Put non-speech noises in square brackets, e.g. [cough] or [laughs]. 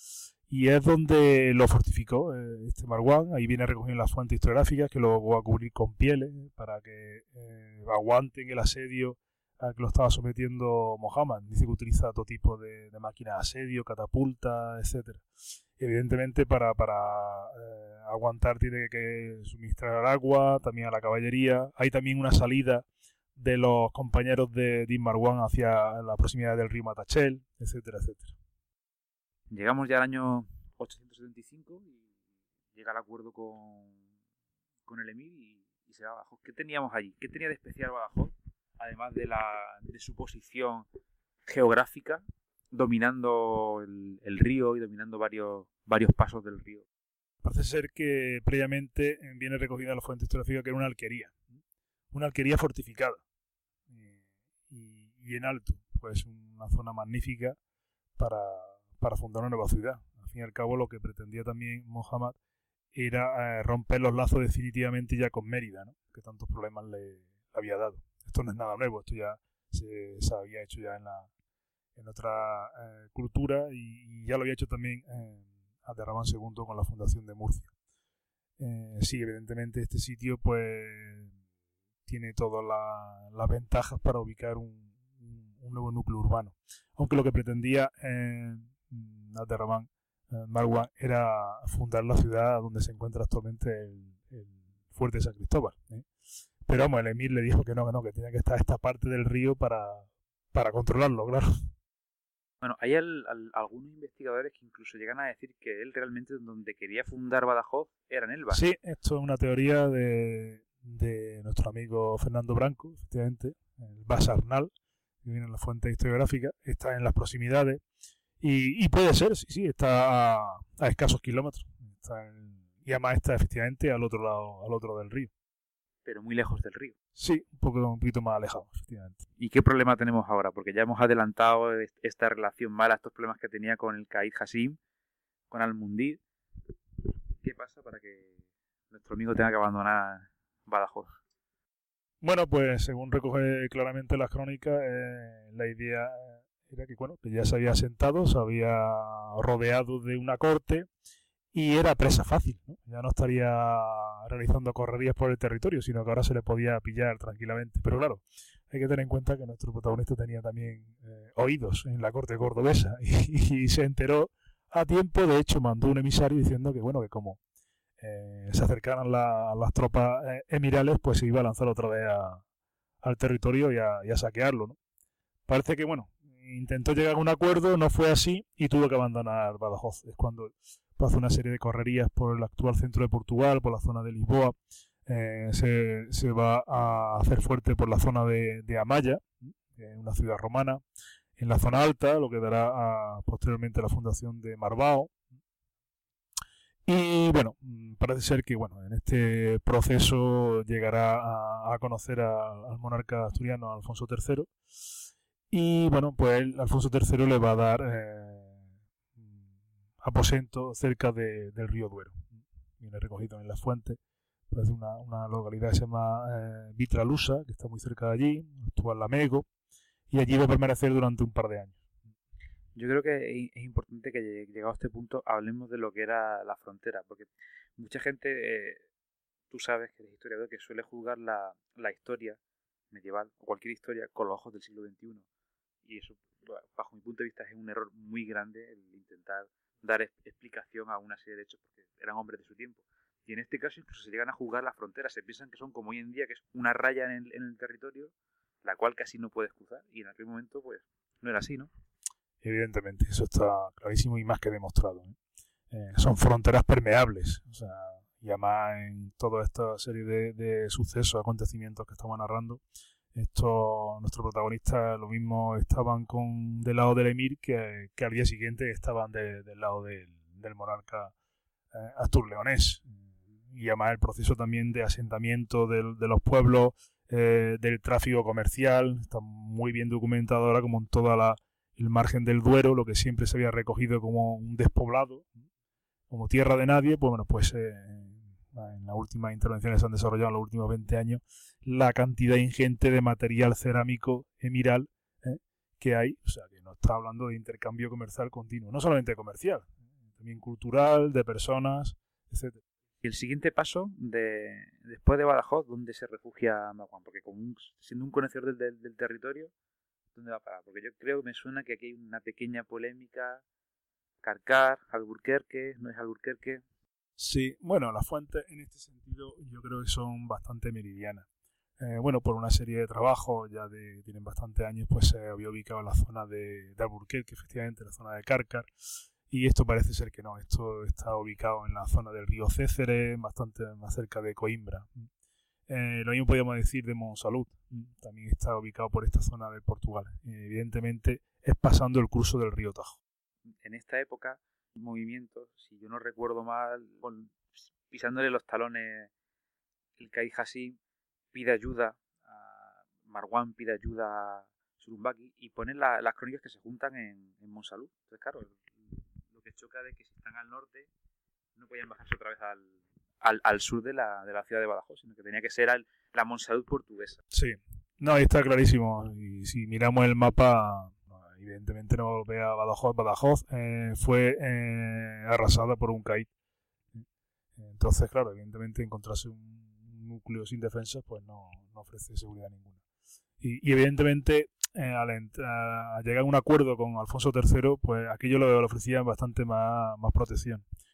y es donde lo fortificó eh, este Marwan. Ahí viene recogiendo las fuentes historiográficas que luego va a cubrir con pieles para que aguanten el asedio al que lo estaba sometiendo Mohammed. Dice que utiliza todo tipo de, máquinas de asedio, catapulta, etcétera. Evidentemente para, para eh, aguantar tiene que suministrar agua, también a la caballería. Hay también una salida de los compañeros de Din Marwan hacia la proximidad del río Matachel, etcétera, etcétera. Llegamos ya al año 875 y llega el acuerdo con, con el emir y, y se va abajo. ¿Qué teníamos allí? ¿Qué tenía de especial Badajoz? además de, la, de su posición geográfica, dominando el, río y dominando varios, varios pasos del río. Parece ser que previamente viene recogida la fuente historiográfica que era una alquería, una alquería fortificada y, en alto, pues una zona magnífica para, para, fundar una nueva ciudad. Al fin y al cabo lo que pretendía también Mohammed era eh, romper los lazos definitivamente ya con Mérida, que tantos problemas le había dado. Esto no es nada nuevo, esto ya se, había hecho ya en, la, en otra eh, cultura y, ya lo había hecho también en Aterramán II con la fundación de Murcia. Eh, sí, evidentemente este sitio pues tiene todas las ventajas para ubicar un, nuevo núcleo urbano. Aunque lo que pretendía eh, Aterramán Marwan era fundar la ciudad donde se encuentra actualmente el, el fuerte de San Cristóbal. Pero vamos, el Emir le dijo que no, que no, que tenía que estar esta parte del río para, para controlarlo, claro. Bueno, hay algunos investigadores que incluso llegan a decir que él realmente donde quería fundar Badajoz era en Elba. Sí, esto es una teoría de, de nuestro amigo Fernando Branco, efectivamente, el Basarnal, que viene en la fuente historiográfica, está en las proximidades y, y puede ser, sí, sí, está a, a escasos kilómetros. Está y además está efectivamente al otro lado, al otro del río pero muy lejos del río. Sí, un, poco, un poquito más alejado, efectivamente. ¿Y qué problema tenemos ahora? Porque ya hemos adelantado esta relación mala, estos problemas que tenía con el Caid Hasim, con Al-Mundid. ¿Qué pasa para que nuestro amigo tenga que abandonar Badajoz? Bueno, pues según recoge claramente las crónicas, eh, la idea era que, bueno, que ya se había sentado, se había rodeado de una corte y era presa fácil. Ya no estaría realizando correrías por el territorio, sino que ahora se le podía pillar tranquilamente. Pero claro, hay que tener en cuenta que nuestro protagonista tenía también eh, oídos en la corte cordobesa [laughs] y, se enteró a tiempo. De hecho, mandó un emisario diciendo que, bueno, que como eh, se acercaran las tropas eh, emirales, pues se iba a lanzar otra vez al territorio y a, saquearlo. Parece que, bueno, intentó llegar a un acuerdo, no fue así y tuvo que abandonar Badajoz. Es cuando hace una serie de correrías por el actual centro de Portugal, por la zona de Lisboa. Eh, se, va a hacer fuerte por la zona de, Amaya, una ciudad romana. En la zona alta, lo que dará a, posteriormente la fundación de Marbao. Y bueno, mm, parece ser que bueno, en este proceso llegará a, conocer al monarca asturiano Alfonso III. Y bueno, pues Alfonso III le va a dar eh, aposento cerca de, del río Duero. Viene recogido en la fuente. Es una, una localidad que se llama eh, Vitralusa, que está muy cerca de allí, actual Lamego, y allí va a permanecer durante un par de años. Yo creo que es importante que llegado a este punto hablemos de lo que era la frontera, porque mucha gente, eh, tú sabes que eres historiador, que suele juzgar la, la historia medieval o cualquier historia con los ojos del siglo XXI. Y eso, bajo mi punto de vista, es un error muy grande el intentar dar explicación a una serie de hechos porque eran hombres de su tiempo. Y en este caso incluso se llegan a juzgar las fronteras, se piensan que son como hoy en día, que es una raya en el, en el territorio, la cual casi no puedes cruzar. Y en aquel momento, pues, no era así, ¿no? Evidentemente, eso está clarísimo y más que demostrado. ¿eh? Eh, son fronteras permeables, o sea, y además en toda esta serie de, de sucesos, acontecimientos que estamos narrando, estos, nuestros protagonistas lo mismo estaban con del lado del emir que, que al día siguiente estaban del lado del, del monarca eh, astur-leonés. Y además el proceso también de asentamiento del, de los pueblos, eh, del tráfico comercial, está muy bien documentado ahora como en toda la el margen del Duero, lo que siempre se había recogido como un despoblado, como tierra de nadie, pues bueno, pues eh, en las últimas intervenciones se han desarrollado en los últimos 20 años la cantidad ingente de material cerámico emiral ¿eh? que hay, o sea, que no está hablando de intercambio comercial continuo, no solamente comercial, también cultural, de personas, etc. Y el siguiente paso, de después de Badajoz, ¿dónde se refugia Maguán? Porque como siendo un conocedor del, territorio, ¿dónde va a parar? Porque yo creo que me suena que aquí hay una pequeña polémica. Carcar, Alburquerque, no es Alburquerque. Sí, bueno, las fuentes en este sentido yo creo que son bastante meridianas. Eh, bueno, por una serie de trabajos, ya de, tienen bastante años, pues se había ubicado en la zona de, Alburquerque, efectivamente, la zona de Cárcar, y esto parece ser que no, esto está ubicado en la zona del río Céceres, bastante más cerca de Coimbra. Eh, lo mismo podríamos decir de Monsalud, también está ubicado por esta zona de Portugal. evidentemente es pasando el curso del río Tajo. En esta época, movimientos, si yo no recuerdo mal, pisándole los talones el Kai pide ayuda a Marwan, pide ayuda a Surumbaki y pone las crónicas que se juntan en, en Monsalud. Entonces, claro, lo que choca de que si están al norte no podían bajarse otra vez al, al, sur de la, de la, ciudad de Badajoz, sino que tenía que ser al, la Monsalud portuguesa. Sí, no, ahí está clarísimo. Y si miramos el mapa, evidentemente no ve a Badajoz. Badajoz eh, fue eh, arrasada por un CAID. Entonces, claro, evidentemente encontrarse un núcleo sin defensa, pues no, no ofrece seguridad ninguna. Y, evidentemente, eh, al, llegar a un acuerdo con Alfonso III, pues aquello le, ofrecía bastante más, más protección.